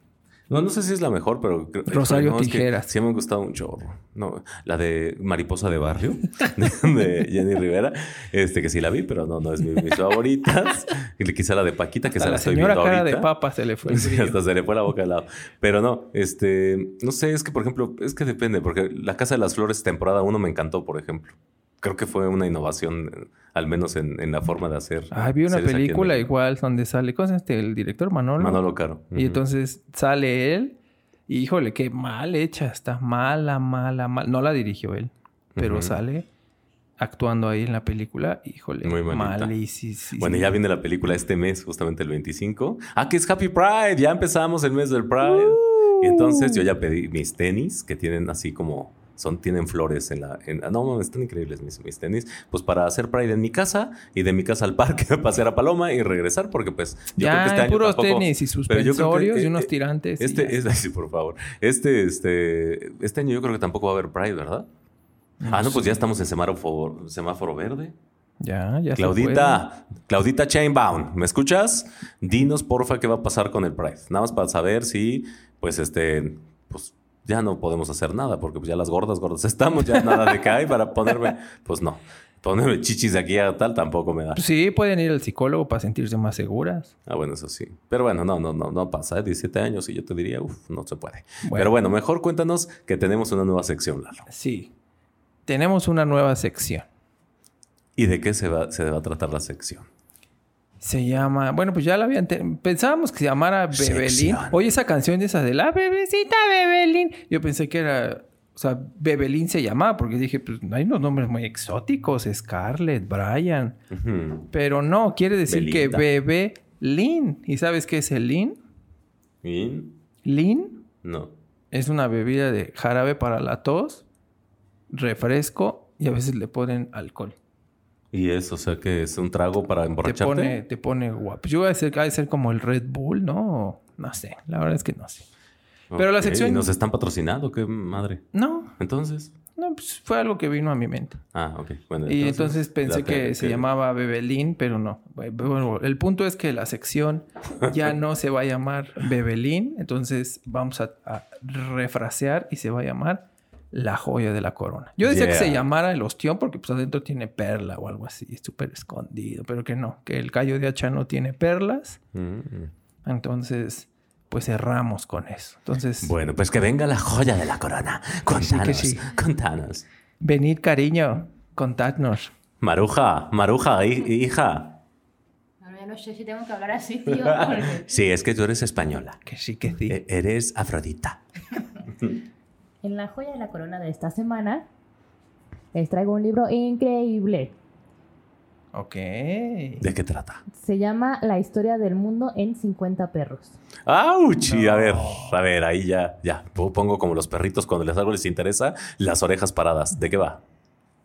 no, no sé si es la mejor, pero... creo- Rosario no, es que Tijeras. sí me han gustado un chorro. No, la de Mariposa de Barrio, de Jenny Rivera. Este, que sí la vi, pero no, no es mi, mis favoritas. Y Quizá la de Paquita, que A se la la estoy señora viendo cara de ahorita. papa se le fue. el Sí, brillo. hasta se le fue la boca al lado. Pero no, este... No sé, es que, por ejemplo, es que depende. Porque La Casa de las Flores, temporada 1, me encantó, por ejemplo. Creo que fue una innovación, eh, al menos en, en la forma de hacer Ah, vi una series aquí en película México. igual donde sale, ¿cómo se llama este? El director Manolo. Manolo Caro. Y entonces sale él Y híjole, qué mal hecha está. Mala, mala, mala. No la dirigió él, pero Ujú. sale actuando ahí en la película. Híjole, Muy malita. malísimo. Bueno, ya viene la película este mes, justamente el 25. Ah, que es Happy Pride. Ya empezamos el mes del Pride. Uh. Y entonces yo ya pedí mis tenis, que tienen así como... Son, tienen flores en la... en- ah, no, mames, están increíbles mis, mis tenis. Pues para hacer Pride en mi casa y de mi casa al parque, a pasear a Paloma y regresar, porque pues yo ya, creo que este hay año puros tampoco- tenis y pero yo creo que, suspensorios eh, y unos eh, tirantes. y Este, ya. es, sí, por favor. Este, este, este año yo creo que tampoco va a haber Pride, ¿verdad? ah, no, pues ya estamos en semáforo, semáforo verde. Ya, ya. se Claudita, Claudita Chainbaum, ¿me escuchas? Dinos, porfa, qué va a pasar con el Pride. Nada más para saber si, pues, este, pues, ya no podemos hacer nada, porque pues ya las gordas, gordas estamos, ya nada de que hay para ponerme, pues no, ponerme chichis de aquí a tal tampoco me da. puede. Sí, pueden ir al psicólogo para sentirse más seguras. Ah, bueno, eso sí. Pero bueno, no, no, no, no pasa. ¿eh? 17 años y yo te diría, uff, no se puede. Bueno. Pero bueno, mejor cuéntanos que tenemos una nueva sección, Lalo. Sí. Tenemos una nueva sección. ¿Y de qué se va, se va a tratar la sección? Se llama, bueno, pues ya la habían, te- pensábamos que se llamara Bebelín. Sección. Oye, esa canción de esa de la bebecita Bebelín. Yo pensé que era, o sea, Bebelín se llamaba porque dije, pues hay unos nombres muy exóticos, Scarlett, Brian. Ujú. Pero no, quiere decir Belinda. que Bebelín. ¿Y sabes qué es el Lin? ¿Y? Lin No. es una bebida de jarabe para la tos, refresco y a veces le ponen alcohol. ¿Y eso? O sea, que es un trago para Te emborracharte. pone, te pone guapo. Yo voy a decir, ha de ser como el Red Bull, ¿no? No sé, la verdad es que no sé. pero la Ok, sección- ¿y nos están patrocinando, qué madre. No, Entonces. no, pues fue algo que vino a mi mente. Ah, ok. Bueno, Y entonces pensé la- que se llamaba Bebelín, pero no. Bueno, el punto es que la sección ya no se va a llamar Bebelín, entonces vamos a, a refrasear y se va a llamar La joya de la corona. Yo decía que se Yeah. llamara el ostión porque pues adentro tiene perla o algo así, es súper escondido, pero que no, que el callo de hacha no tiene perlas, Mm. entonces pues cerramos con eso. Entonces, Bueno, pues que venga la joya de la corona. Contanos, sí. contanos. venid cariño, contadnos. Maruja, Maruja, hi- hija. Ahora ya no sé si tengo que hablar así, tío. porque- Sí, es que tú eres española. Que sí, que sí. E- eres afrodita. En la joya de la corona de esta semana les traigo un libro increíble. Ok. ¿De qué trata? Se llama La historia del mundo en 50 perros. ¡Auch! A No. ver, a ver, ahí ya, ya. P- Pongo como los perritos cuando les algo les interesa, las orejas paradas. ¿De qué va?